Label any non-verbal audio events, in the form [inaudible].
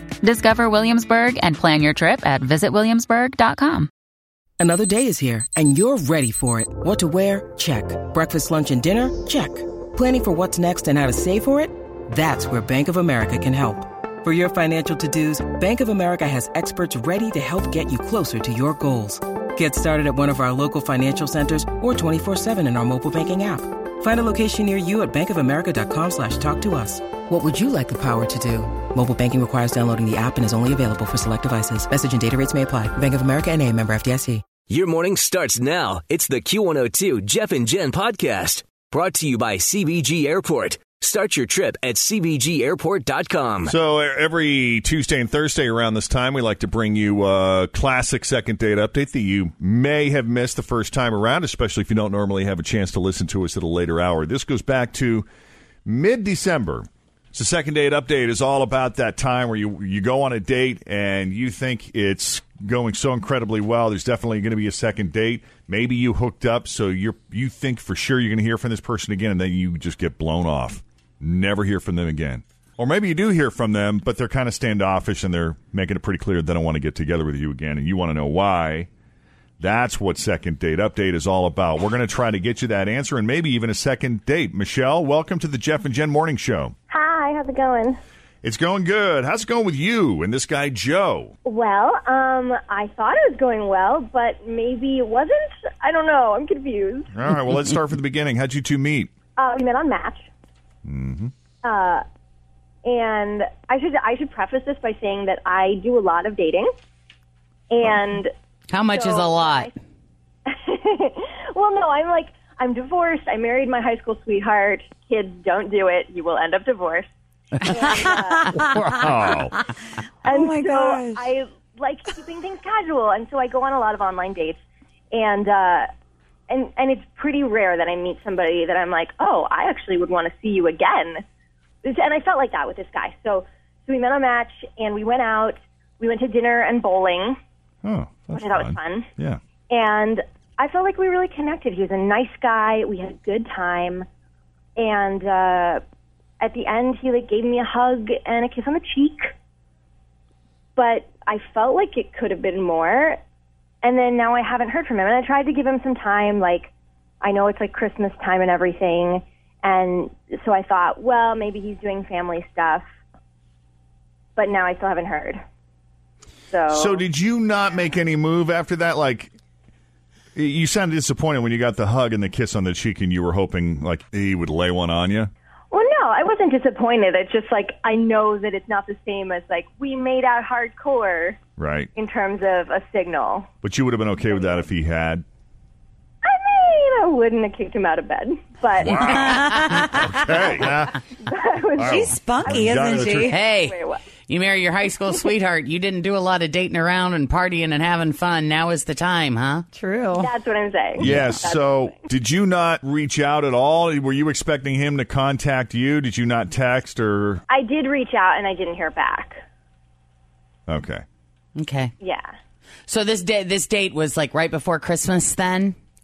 Discover Williamsburg and plan your trip at visitwilliamsburg.com. Another day is here, and you're ready for it. What to wear? Check. Breakfast, lunch, and dinner? Check. Planning for what's next and how to save for it? That's where Bank of America can help. For your financial to-dos, Bank of America has experts ready to help get you closer to your goals. Get started at one of our local financial centers or 24-7 in our mobile banking app. Find a location near you at bankofamerica.com slash talk to us. What would you like the power to do? Mobile banking requires downloading the app and is only available for select devices. Message and data rates may apply. Bank of America and a member FDIC. Your morning starts now. It's the Q102 Jeff and Jen podcast brought to you by CBG Airport. Start your trip at CBGAirport.com. So e- every Tuesday and Thursday around this time, we like to bring you a classic second date update that you may have missed the first time around, especially if you don't normally have a chance to listen to us at a later hour. This goes back to mid December. So second date update is all about that time where you you go on a date and you think it's going so incredibly well. There's definitely going to be a second date. Maybe you hooked up, so you you think for sure you're going to hear from this person again, and then you just get blown off. Never hear from them again. Or maybe you do hear from them, but they're kind of standoffish and they're making it pretty clear they don't want to get together with you again, and you want to know why. That's what second date update is all about. We're going to try to get you that answer and maybe even a second date. Michelle, welcome to the Jeff and Jen Morning Show. Hi, how's it going? It's going good. How's it going with you and this guy Joe? Well, um, I thought it was going well, but maybe it wasn't. I don't know. I'm confused. All right, well, let's start from the beginning. How'd you two meet? [laughs] Uh, we met on Match. Mm-hmm. Uh, and I should I should preface this by saying that I do a lot of dating, and How much is a lot? [laughs] well, no, I'm like I'm divorced. I married my high school sweetheart. Kids, don't do it. You will end up divorced. Oh, Wow. And so I like keeping things casual, and so I go on a lot of online dates, and uh, and and it's pretty rare that I meet somebody that I'm like, oh, I actually would want to see you again. It's- And I felt like that with this guy. So so we met on Match, and we went out. We went to dinner and bowling, oh, that's which I thought was fun. Yeah. And I felt like we really connected. He was a nice guy. We had a good time, and uh, at the end, he like gave me a hug and a kiss on the cheek. But I felt like it could have been more. And then now I haven't heard from him. And I tried to give him some time. Like I know it's like Christmas time and everything, and so I thought, well, maybe he's doing family stuff. But now I still haven't heard. So, So did you not make any move after that? Like, y- you sounded disappointed when you got the hug and the kiss on the cheek, and you were hoping like he would lay one on you. Well, no, I wasn't disappointed. It's just like I know that it's not the same as like we made out hardcore Right. in terms of a signal. But you would have been okay with that if he had. I mean, I wouldn't have kicked him out of bed, but [laughs] Hey. yeah. She's spunky, Got isn't it. she? Wait, Hey, what? you marry your high school sweetheart. You didn't do a lot of dating around and partying and having fun. Now is the time, huh? True. that's what I'm saying. Yeah, [laughs] That's- so did you not reach out at all? Were you expecting him to contact you? Did you not text or I did reach out and I didn't hear back. Okay. Okay. Yeah, So this da- this date was like right before Christmas, then.